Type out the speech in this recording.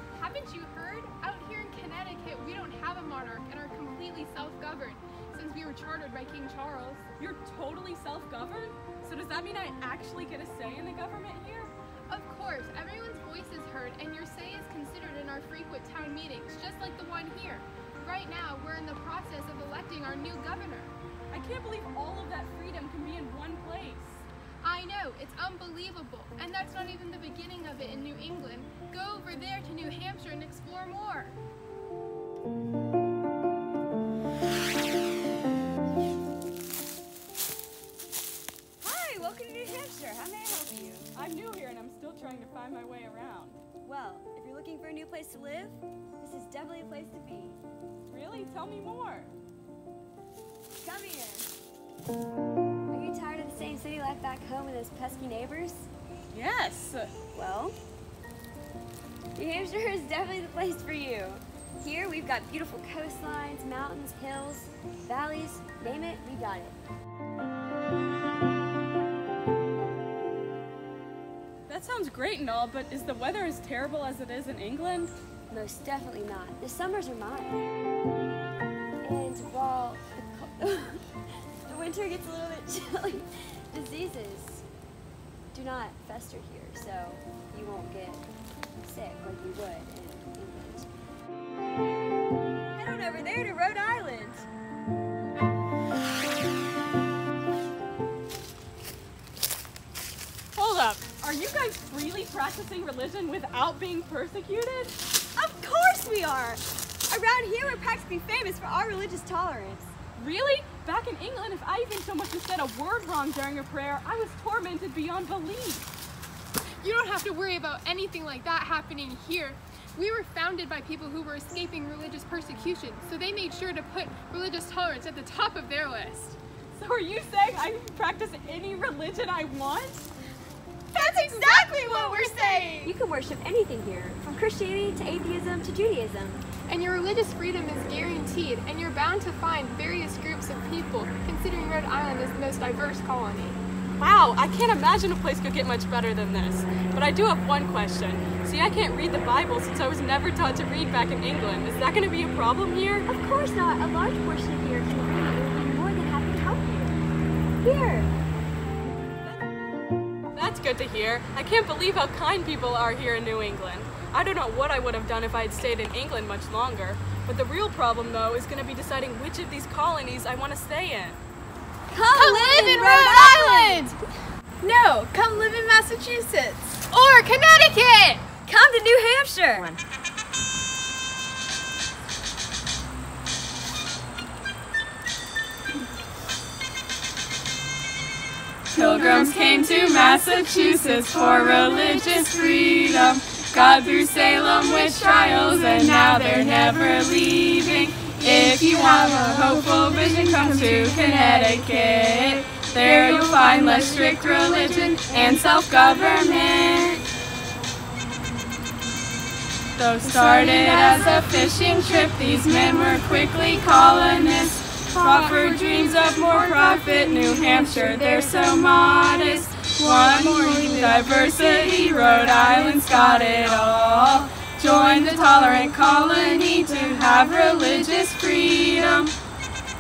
Haven't you heard? Out here in Connecticut, we don't have a monarch and are completely self-governed since we were chartered by King Charles. You're totally self-governed? So does that mean I actually get a say in the government here? Of course, everyone's voice is heard and your say is considered in our frequent town meetings, just like the one here. Right now, we're in the process of electing our new governor. I can't believe all of that freedom can be in one place. I know, it's unbelievable. And that's not even the beginning of it in New England. Go over there to New Hampshire and explore more. Hi, welcome to New Hampshire. How may I help you? I'm new here and I'm still trying to find my way around. Well, if you're looking for a new place to live, this is definitely a place to be. Really? Tell me more. Come here. Are you tired of the same city life back home with those pesky neighbors? Yes. Well, New Hampshire is definitely the place for you. Here we've got beautiful coastlines, mountains, hills, valleys, name it, we got it. That sounds great and all, but is the weather as terrible as it is in England? Most definitely not. The summers are mild. And while the, winter gets a little bit chilly, diseases do not fester here, so you won't get sick like you would in England. Head on over there to Rhode Island. Hold up. Are you guys freely practicing religion without being persecuted? Of course we are! Around here, we're practically famous for our religious tolerance. Really? Back in England, if I even so much as said a word wrong during a prayer, I was tormented beyond belief. You don't have to worry about anything like that happening here. We were founded by people who were escaping religious persecution, so they made sure to put religious tolerance at the top of their list. So are you saying I can practice any religion I want? That's exactly what we're saying! You can worship anything here, from Christianity to atheism to Judaism. And your religious freedom is guaranteed, and you're bound to find various groups of people, considering Rhode Island is the most diverse colony. Wow, I can't imagine a place could get much better than this. But I do have one question. See, I can't read the Bible since I was never taught to read back in England. Is that going to be a problem here? Of course not. A large portion of here can read and will be more than happy to help you. Here. That's good to hear. I can't believe how kind people are here in New England. I don't know what I would have done if I had stayed in England much longer. But the real problem, though, is going to be deciding which of these colonies I want to stay in. Come, live in Rhode Island! Island! No, come live in Massachusetts. Or Connecticut! Come to New Hampshire. Pilgrims came to Massachusetts for religious freedom. God through Salem witch trials, and now they're never leaving. If you have a hopeful vision, come to Connecticut. There you'll find less strict religion and self-government. Though started as a fishing trip, these men were quickly colonists. For dreams of more profit, New Hampshire, they're so modest. One more diversity, Rhode Island's got it all. Join the tolerant colony to have religious freedom.